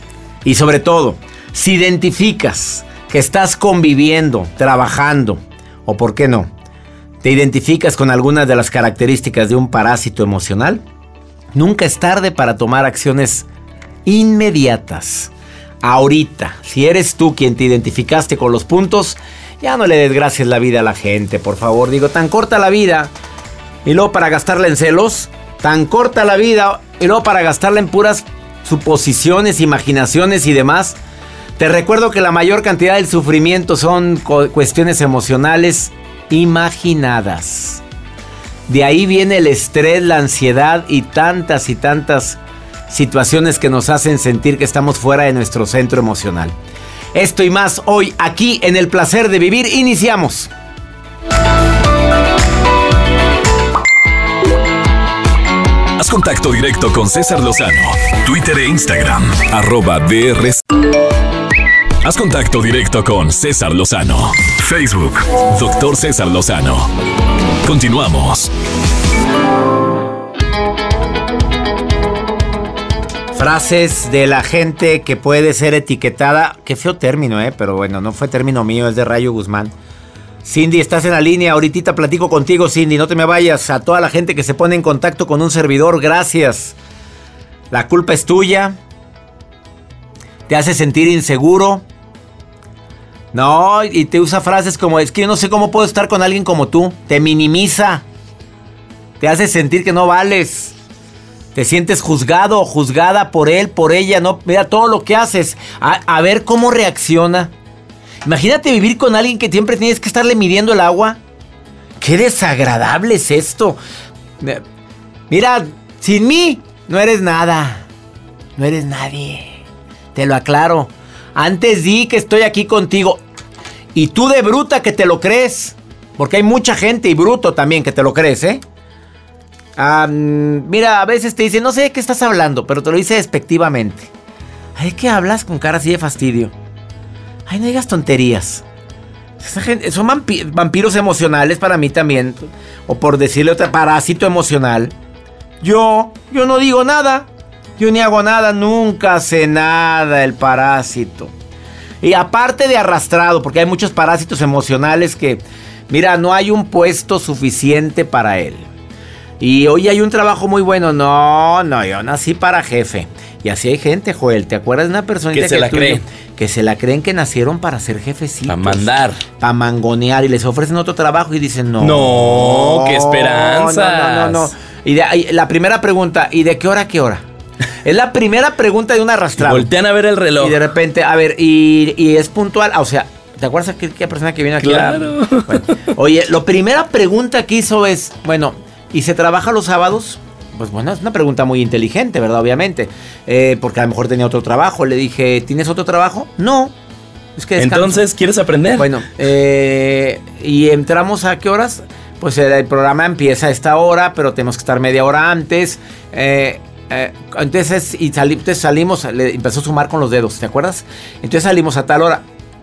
Y sobre todo, si identificas que estás conviviendo, trabajando, o por qué no, te identificas con algunas de las características de un parásito emocional, nunca es tarde para tomar acciones inmediatas. Ahorita, si eres tú quien te identificaste con los puntos, ya no le desgracies la vida a la gente, por favor. Digo, tan corta la vida y luego para gastarla en celos, tan corta la vida y luego para gastarla en puras suposiciones, imaginaciones y demás. Te recuerdo que la mayor cantidad del sufrimiento son cuestiones emocionales imaginadas. De ahí viene el estrés, la ansiedad y tantas y tantas situaciones que nos hacen sentir que estamos fuera de nuestro centro emocional. Esto y más hoy aquí en El Placer de Vivir iniciamos. Haz contacto directo con César Lozano, Twitter e Instagram, arroba Haz contacto directo con César Lozano. Facebook, Doctor César Lozano. Continuamos. Frases de la gente que puede ser etiquetada. Qué feo término, ¿eh? Pero bueno, no fue término mío, es de Rayo Guzmán. Cindy, estás en la línea. Ahorita platico contigo, Cindy. No te me vayas. A toda la gente que se pone en contacto con un servidor, gracias. La culpa es tuya. Te hace sentir inseguro. No, y te usa frases como, es que yo no sé cómo puedo estar con alguien como tú. Te minimiza. Te hace sentir que no vales. Te sientes juzgado o juzgada por él, por ella. No, mira todo lo que haces. A, ver cómo reacciona. Imagínate vivir con alguien que siempre tienes que estarle midiendo el agua. Qué desagradable es esto. Mira, sin mí no eres nada. No eres nadie. Te lo aclaro. Antes di que estoy aquí contigo. Y tú de bruta que te lo crees. Porque hay mucha gente y bruto también que te lo crees, ¿eh? mira, a veces te dicen, no sé de qué estás hablando, pero te lo dice despectivamente. Ay, ¿qué hablas con cara así de fastidio? Ay, no digas tonterías. son vampiros emocionales para mí también. O por decirle otra, parásito emocional. Yo, yo no digo nada. Yo ni hago nada, nunca sé nada el parásito. Y aparte de arrastrado, porque hay muchos parásitos emocionales que Mira, no hay un puesto suficiente para él. Y hoy hay un trabajo muy bueno. No, no, yo nací para jefe. Y así hay gente, Joel. ¿Te acuerdas de una persona que, se la cree? Que se la creen que nacieron para ser jefecitos. Para mandar. Para mangonear. Y les ofrecen otro trabajo y dicen, no. No, qué esperanza. No, no, no, Y, la primera pregunta, ¿y de qué hora a qué hora? Es la primera pregunta de un arrastrado. Voltean a ver el reloj. Y de repente, a ver, y, es puntual. O sea, ¿te acuerdas aquella persona que viene aquí? Claro. oye, la primera pregunta que hizo es, bueno, ¿y se trabaja los sábados? Pues bueno, es una pregunta muy inteligente, ¿verdad? Obviamente. Eh, porque a lo mejor tenía otro trabajo. Le dije, ¿tienes otro trabajo? No. Es que Entonces, ¿quieres aprender? Bueno, eh, ¿y entramos a qué horas? Pues el, programa empieza a esta hora, pero tenemos que estar media hora antes. Eh, entonces, y salimos, le empezó a sumar con los dedos, ¿te acuerdas? Entonces salimos a tal hora.